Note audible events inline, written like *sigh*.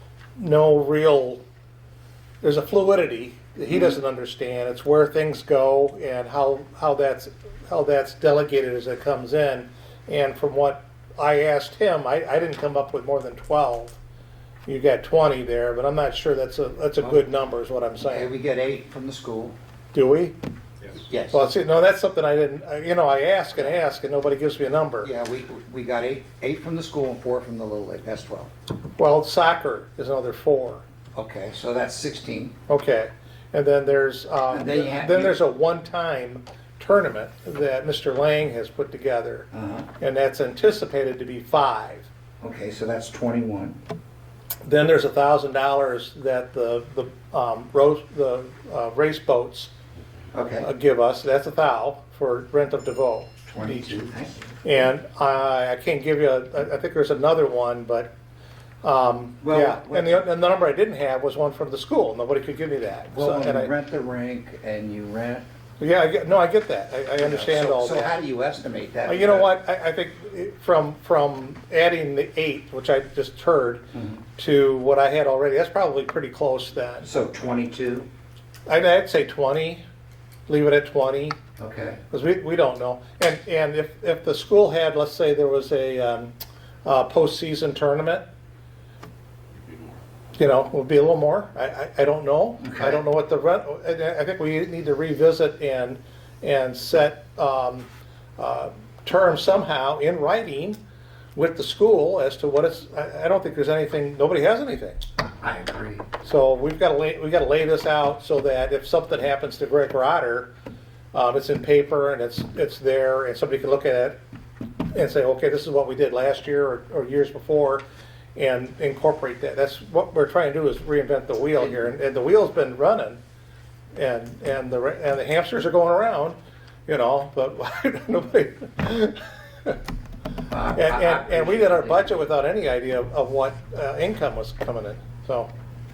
no real, there's a fluidity that Mm-hmm. he doesn't understand. It's where things go and how, how that's, how that's delegated as it comes in. And from what I asked him, I, I didn't come up with more than twelve. You got twenty there, but I'm not sure that's a, that's a good number is what I'm Okay, we saying. get eight from the school, Do we? yes. Well, see, no, that's something I didn't, I- you know, I ask and ask and nobody gives me a number. Yeah, we, we got eight, eight from the school and four from the Little League, that's 12. Well, soccer is another four. Okay, so that's 16. Okay. And then there's, um, And then you then have- there's a one-time tournament that Mr. Lang has put together. Uh-huh. And that's anticipated to be five. Okay, so that's 21. Then there's a thousand dollars that the, the, um, row the, uh, race boats uh, Okay, give us. That's a thou for rent of DeVoe. 22, each. thank you. And I, I can't give you, a- I I think there's another one, but, um, Well, yeah. what- And the, and the number I didn't have was one from the school. Nobody could give me that. So- Well, when and I- you rent the rink and you rent. Yeah, I get, no, I get that. I, I understand So- all So how that. do you estimate Uh, that? You know what, I, I think it- from, from adding the eight, which I just heard, Mm-hmm. to what I had already, that's probably pretty close then. So 22, I'd, I'd say twenty, leave it at twenty. okay. Because we, we don't know. And, and if, if the school had, let's say there was a, um, uh, postseason tournament, you know, would be a little more. I, I, I don't know. I Okay. don't know what the rent, and I I think we need to revisit and, and set, um, uh, terms somehow in writing with the school as to what it's, I, I don't think there's anything, nobody has anything. I agree. So we've got to lay, we've got to lay this out so that if something happens to Greg Rotter, um, it's in paper and it's, it's there and somebody can look at it and say, okay, this is what we did last year or, or years before and incorporate that. That's what we're trying to do is reinvent the wheel here and, and the wheel's been running. And, and the, ra- and the hamsters are going around, you know, but *laughs* nobody, Uh, and, and, and we did our budget without any idea of of what uh, income was coming in, so.